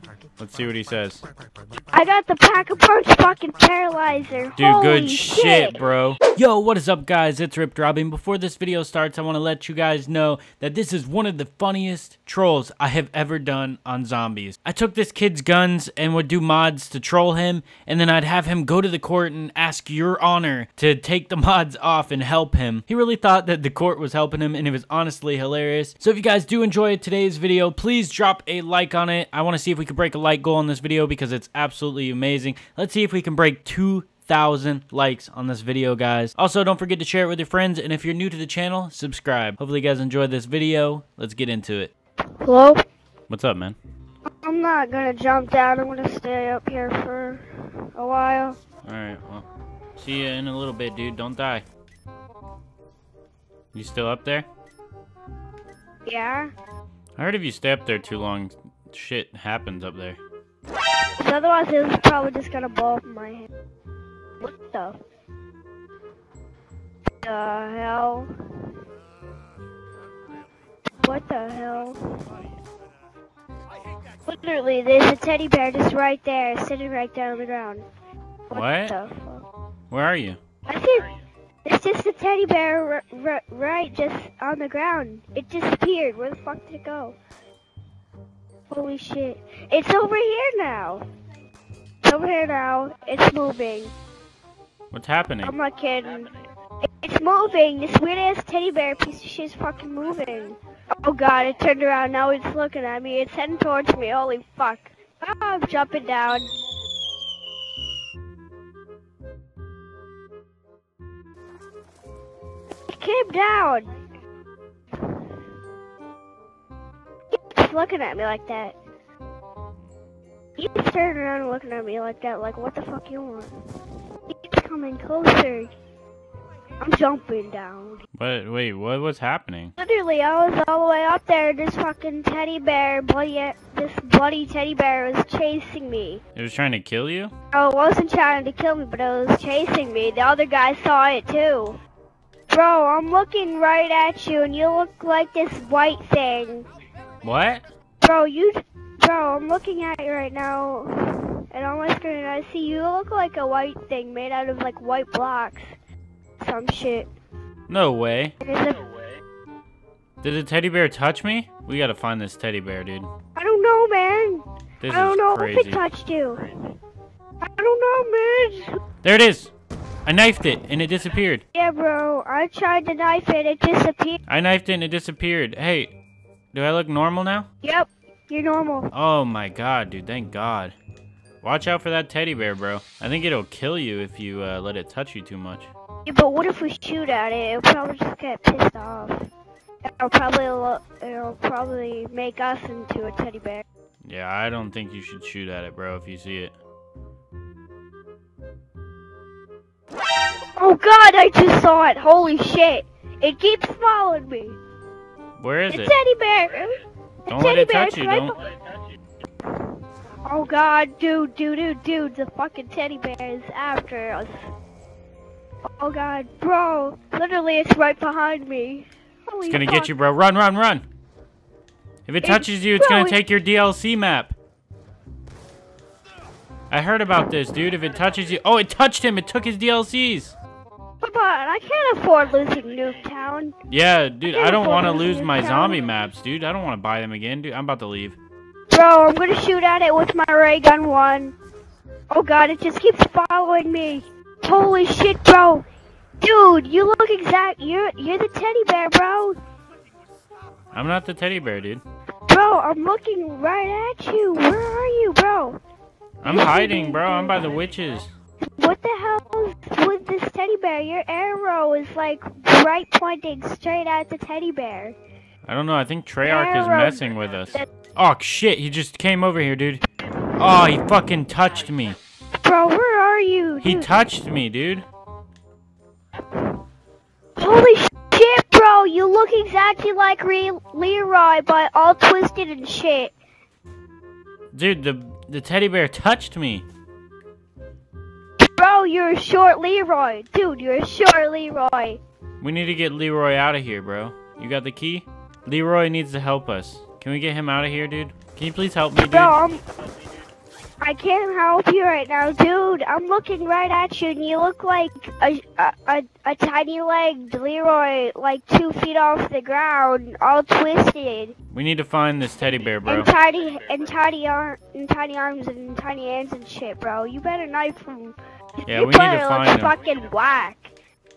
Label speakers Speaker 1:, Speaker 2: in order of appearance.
Speaker 1: Let's see what he says.
Speaker 2: I got the pack a punch fucking paralyzer.
Speaker 1: Dude,
Speaker 2: Holy
Speaker 1: good shit, bro. Yo, what is up, guys? It's Ripped Robby. Before this video starts, I want to let you guys know that this is one of the funniest trolls I have ever done on zombies. I took this kid's guns and would do mods to troll him, and then I'd have him go to the court and ask your honor to take the mods off and help him. He really thought that the court was helping him, and it was honestly hilarious. So if you guys do enjoy today's video, please drop a like on it. I want to see if we can break a like goal on this video because it's absolutely amazing. Let's see if we can break two thousand likes on this video guys also don't forget to share it with your friends and if you're new to the channel subscribe hopefully you guys enjoyed this video let's get into it
Speaker 2: Hello?
Speaker 1: what's up man
Speaker 2: I'm not gonna jump down. I'm gonna stay up here for a while.
Speaker 1: all right well see you in a little bit dude don't die you still up there
Speaker 2: Yeah?
Speaker 1: i heard if you stay up there too long shit happens up there
Speaker 2: otherwise it was probably just gonna blow up my head. What the? The hell? What the hell? Literally, there's a teddy bear just right there, sitting right there on the ground.
Speaker 1: What?
Speaker 2: the fuck?
Speaker 1: where are you
Speaker 2: I think it's just a teddy bear r- r- right just on the ground. It disappeared. Where the fuck did it go? Holy shit. It's over here now. It's over here now. It's moving.
Speaker 1: what's happening
Speaker 2: I'm not kidding. It's moving. This weird ass teddy bear piece of shit is fucking moving. Oh god, it turned around. Now it's looking at me. It's heading towards me. Holy fuck. Ah, I'm jumping down. Came down. It's looking at me like that. He's turning around and looking at me like that. Like, what the fuck you want? He's coming closer. I'm jumping down.
Speaker 1: what wait what was happening
Speaker 2: Literally, I was all the way up there. This fucking teddy bear, bloody, this bloody teddy bear was chasing me.
Speaker 1: it was trying to kill you
Speaker 2: Oh, it wasn't trying to kill me, but it was chasing me. The other guy saw it too. Bro, I'm looking right at you, and you look like this white thing.
Speaker 1: what
Speaker 2: Bro, you, bro, I'm looking at you right now, and on my screen, I see you look like a white thing made out of like white blocks, some shit.
Speaker 1: no way
Speaker 2: And it's a,
Speaker 1: did the teddy bear touch me we gotta find this teddy bear dude
Speaker 2: I don't know, man.
Speaker 1: this
Speaker 2: I don't
Speaker 1: is
Speaker 2: know
Speaker 1: crazy
Speaker 2: if it touched you. I don't know, man.
Speaker 1: There it is. I knifed it and it disappeared.
Speaker 2: Yeah, bro. I tried to knife it. It disappeared.
Speaker 1: I knifed it and it disappeared. Hey, do I look normal now?
Speaker 2: Yep. You're normal.
Speaker 1: Oh my god, dude. Thank god. Watch out for that teddy bear, bro. I think it'll kill you if you uh, let it touch you too much.
Speaker 2: Yeah, but what if we shoot at it? It'll probably just get pissed off. It'll probably it'll probably make us into a teddy bear.
Speaker 1: Yeah, I don't think you should shoot at it, bro, if you see it.
Speaker 2: Oh God! I just saw it. Holy shit! It keeps following me.
Speaker 1: Where is it?
Speaker 2: It's
Speaker 1: it?
Speaker 2: teddy bear.
Speaker 1: Don't let it
Speaker 2: teddy bear,
Speaker 1: touch you.
Speaker 2: right
Speaker 1: Don't.
Speaker 2: Oh God, dude, dude, dude, dude! The fucking teddy bear is after us. Oh God, bro! Literally, it's right behind me. Holy
Speaker 1: It's gonna
Speaker 2: fuck.
Speaker 1: get you, bro. Run, run, run. If it
Speaker 2: It's
Speaker 1: touches you, it's gonna take your DLC map. I heard about this, dude. If it touches you. Oh, it touched him. It took his DLCs.
Speaker 2: Come on, I can't afford losing Nuketown.
Speaker 1: Yeah, dude, I
Speaker 2: can't
Speaker 1: don't want to lose my zombie maps, dude. I don't want to buy them again, dude. I'm about to leave.
Speaker 2: Bro, I'm gonna shoot at it with my ray gun one. Oh god, it just keeps following me. Holy shit, bro. Dude, you look exact. You're you're the teddy bear, bro.
Speaker 1: I'm not the teddy bear, dude.
Speaker 2: Bro, I'm looking right at you. Where are you, bro?
Speaker 1: I'm hiding, bro. I'm by the witches.
Speaker 2: What the hell is with this teddy bear? Your arrow is like right pointing straight at the teddy bear.
Speaker 1: I don't know. I think Treyarch is messing with us. Oh, shit. He just came over here, dude. Oh, he fucking touched me.
Speaker 2: Bro, where are you?
Speaker 1: He touched me, dude.
Speaker 2: Holy shit, bro! You look exactly like Re- Leroy, but all twisted and shit.
Speaker 1: Dude, the the teddy bear touched me.
Speaker 2: Bro, you're a short Leroy. Dude, you're a short Leroy.
Speaker 1: We need to get Leroy out of here, bro. You got the key? Leroy needs to help us. Can we get him out of here, dude? Can you please help me, dude?
Speaker 2: Bro, I'm, I can't help you right now, dude. I'm looking right at you, and you look like a a, a, a tiny legged Leroy, like two feet off the ground, all twisted,
Speaker 1: We need to find this teddy bear, bro.
Speaker 2: and tiny and tiny arm and tiny arms and tiny hands and shit, bro. You better knife him.
Speaker 1: Yeah, we need to find him.
Speaker 2: fucking whack.